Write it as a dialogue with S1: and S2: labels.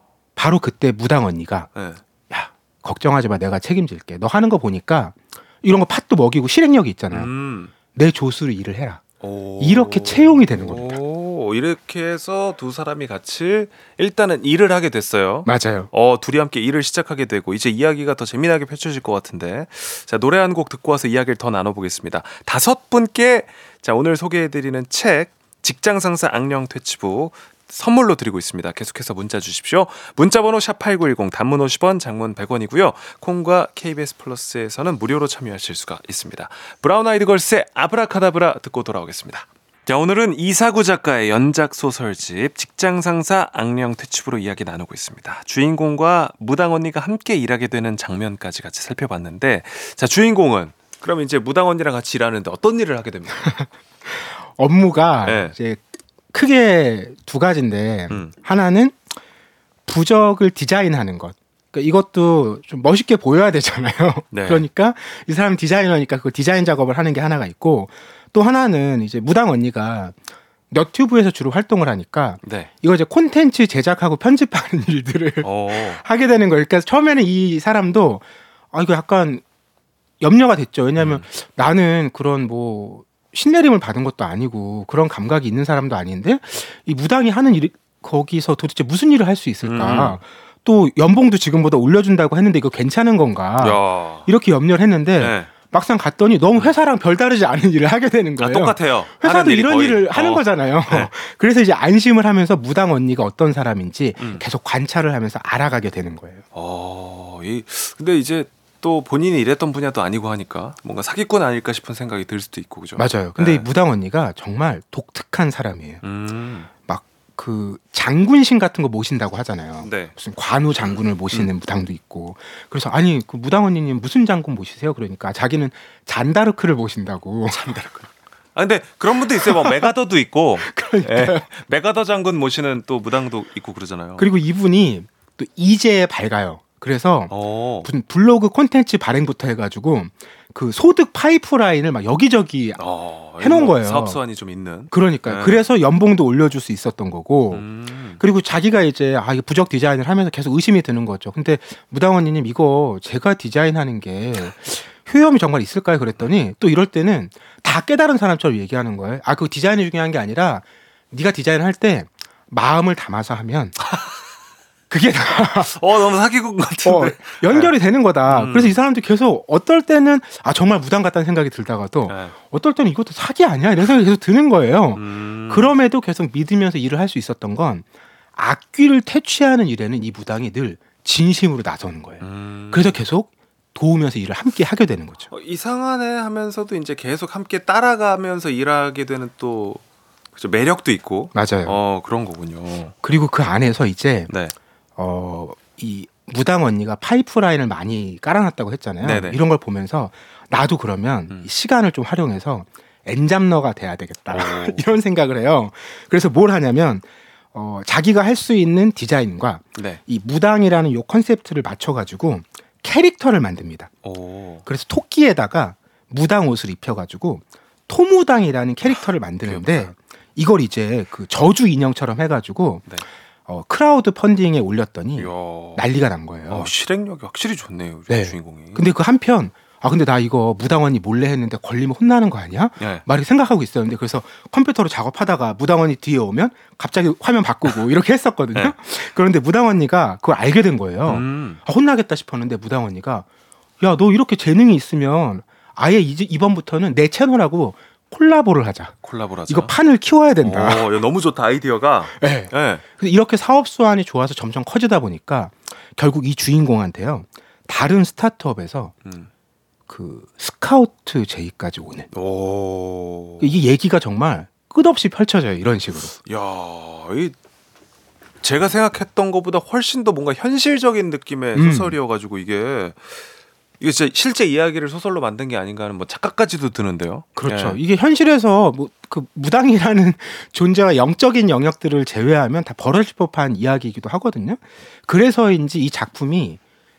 S1: 바로 그때 무당 언니가
S2: 네.
S1: 야 걱정하지 마 내가 책임질게. 너 하는 거 보니까 이런 거 팥도 먹이고 실행력이 있잖아요.
S2: 음.
S1: 내 조수로 일을 해라.
S2: 오.
S1: 이렇게 채용이 되는 겁니다.
S2: 오, 이렇게 해서 두 사람이 같이 일단은 일을 하게 됐어요.
S1: 맞아요.
S2: 어, 둘이 함께 일을 시작하게 되고 이제 이야기가 더 재미나게 펼쳐질 것 같은데. 자, 노래 한 곡 듣고 와서 이야기를 더 나눠 보겠습니다. 다섯 분께 자, 오늘 소개해 드리는 책 직장 상사 악령 퇴치부 선물로 드리고 있습니다. 계속해서 문자 주십시오. 문자 번호 샵8910 단문 50원, 장문 100원이고요. 콩과 KBS 플러스에서는 무료로 참여하실 수가 있습니다. 브라운 아이드 걸스의 아브라카다브라 듣고 돌아오겠습니다. 자, 오늘은 이사구 작가의 연작 소설집 직장 상사 악령 퇴치부로 이야기 나누고 있습니다. 주인공과 무당 언니가 함께 일하게 되는 장면까지 같이 살펴봤는데 자, 주인공은 그럼 이제 무당 언니랑 같이 일하는데 어떤 일을 하게 됩니까?
S1: 업무가
S2: 네.
S1: 이제 크게 두 가지인데
S2: 음.
S1: 하나는 부적을 디자인하는 것. 그러니까 이것도 좀 멋있게 보여야 되잖아요.
S2: 네.
S1: 그러니까 이 사람 디자이너니까 그 디자인 작업을 하는 게 하나가 있고 또 하나는 이제 무당 언니가 너튜브에서 주로 활동을 하니까
S2: 네.
S1: 이거 이제 콘텐츠 제작하고 편집하는 일들을
S2: 어.
S1: 하게 되는 거예요. 그러니까 처음에는 이 사람도 아 이거 약간 염려가 됐죠. 왜냐하면
S2: 음.
S1: 나는 그런 뭐 신내림을 받은 것도 아니고 그런 감각이 있는 사람도 아닌데 이 무당이 하는 일 거기서 도대체 무슨 일을 할 수 있을까?
S2: 음.
S1: 또 연봉도 지금보다 올려준다고 했는데 이거 괜찮은 건가?
S2: 야.
S1: 이렇게 염려를 했는데
S2: 네.
S1: 막상 갔더니 너무 회사랑 별다르지 않은 일을 하게 되는
S2: 아,
S1: 거예요.
S2: 똑같아요.
S1: 회사도 이런
S2: 거의.
S1: 일을 하는
S2: 어.
S1: 거잖아요.
S2: 네.
S1: 그래서 이제 안심을 하면서 무당 언니가 어떤 사람인지
S2: 음.
S1: 계속 관찰을 하면서 알아가게 되는 거예요.
S2: 어, 이 근데 이제 또 본인이 일했던 분야도 아니고 하니까 뭔가 사기꾼 아닐까 싶은 생각이 들 수도 있고 그죠?
S1: 맞아요. 근데
S2: 네.
S1: 이 무당 언니가 정말 독특한 사람이에요.
S2: 음.
S1: 막그 장군신 같은 거 모신다고 하잖아요.
S2: 네.
S1: 무슨 관우 장군을 모시는 무당도 있고. 그래서 아니 그 무당 언니님 무슨 장군 모시세요? 그러니까 자기는 잔다르크를 모신다고.
S2: 아 근데 그런 분도 있어요. 뭐 메가더도 있고.
S1: 그러니까요.
S2: 예. 메가더 장군 모시는 또 무당도 있고 그러잖아요.
S1: 그리고 이분이 또 이제에 밝아요. 그래서
S2: 어.
S1: 블로그 콘텐츠 발행부터 해가지고 그 소득 파이프라인을 막 여기저기
S2: 어,
S1: 해놓은
S2: 뭐
S1: 거예요.
S2: 사업 수완이 좀 있는.
S1: 그러니까요.
S2: 네.
S1: 그래서 연봉도 올려줄 수 있었던 거고.
S2: 음.
S1: 그리고 자기가 이제 아 이게 부적 디자인을 하면서 계속 의심이 드는 거죠. 근데 무당원님 이거 제가 디자인하는 게 효험이 정말 있을까요? 그랬더니 또 이럴 때는 다 깨달은 사람처럼 얘기하는 거예요. 아 그 디자인이 중요한 게 아니라 네가 디자인할 때 마음을 담아서 하면 그게 다
S2: 어 너무 사기꾼
S1: 어,
S2: 같은데.
S1: 연결이 되는 거다.
S2: 음.
S1: 그래서 이 사람들 계속 어떨 때는 아 정말 무당 같다는 생각이 들다가도
S2: 네.
S1: 어떨 때는 이것도 사기 아니야 이런 생각이 계속 드는 거예요.
S2: 음.
S1: 그럼에도 계속 믿으면서 일을 할 수 있었던 건 악귀를 퇴치하는 일에는 이 무당이 늘 진심으로 나서는 거예요.
S2: 음.
S1: 그래서 계속 도우면서 일을 함께 하게 되는 거죠.
S2: 어, 이상하네 하면서도 이제 계속 함께 따라가면서 일하게 되는 또 그죠 매력도 있고.
S1: 맞아요.
S2: 어 그런 거군요.
S1: 그리고 그 안에서 이제
S2: 네.
S1: 어, 이 무당 언니가 파이프라인을 많이 깔아놨다고 했잖아요.
S2: 네네.
S1: 이런 걸 보면서 나도 그러면
S2: 음.
S1: 이 시간을 좀 활용해서 엔잡러가 돼야 되겠다
S2: 오.
S1: 이런 생각을 해요. 그래서 뭘 하냐면 어, 자기가 할 수 있는 디자인과
S2: 네.
S1: 이 무당이라는 요 컨셉트를 맞춰가지고 캐릭터를 만듭니다.
S2: 오.
S1: 그래서 토끼에다가 무당 옷을 입혀가지고 토무당이라는 캐릭터를 만드는데 이걸 이제 그 저주 인형처럼 해가지고
S2: 네.
S1: 어, 크라우드 펀딩에 올렸더니
S2: 이야.
S1: 난리가 난 거예요.
S2: 어, 실행력이 확실히 좋네요.
S1: 네.
S2: 주인공이.
S1: 근데 그 한편 아 근데 나 이거 무당원이 몰래 했는데 걸리면 혼나는 거 아니야?
S2: 네.
S1: 막 이렇게 생각하고 있었는데 그래서 컴퓨터로 작업하다가 무당원이 뒤에 오면 갑자기 화면 바꾸고 이렇게 했었거든요.
S2: 네.
S1: 그런데 무당언니가 그걸 알게 된 거예요.
S2: 음.
S1: 아, 혼나겠다 싶었는데 무당언니가 야 너 이렇게 재능이 있으면 아예 이제 이번부터는 내 채널하고 콜라보를 하자.
S2: 콜라보라죠.
S1: 이거 판을 키워야 된다.
S2: 오, 야, 너무 좋다 아이디어가.
S1: 네.
S2: 네.
S1: 이렇게 사업 수완이 좋아서 점점 커지다 보니까 결국 이 주인공한테요 다른 스타트업에서
S2: 음.
S1: 그 스카우트 제의까지 오는
S2: 오.
S1: 이게 얘기가 정말 끝없이 펼쳐져요 이런 식으로.
S2: 야, 이 제가 생각했던 것보다 훨씬 더 뭔가 현실적인 느낌의
S1: 음.
S2: 소설이어가지고 이게 이게 진짜 실제 이야기를 소설로 만든 게 아닌가 하는 뭐 착각까지도 드는데요.
S1: 그렇죠.
S2: 예.
S1: 이게 현실에서 뭐 그 무당이라는 존재와 영적인 영역들을 제외하면 다 벌어질 법한 이야기이기도 하거든요. 그래서인지 이 작품이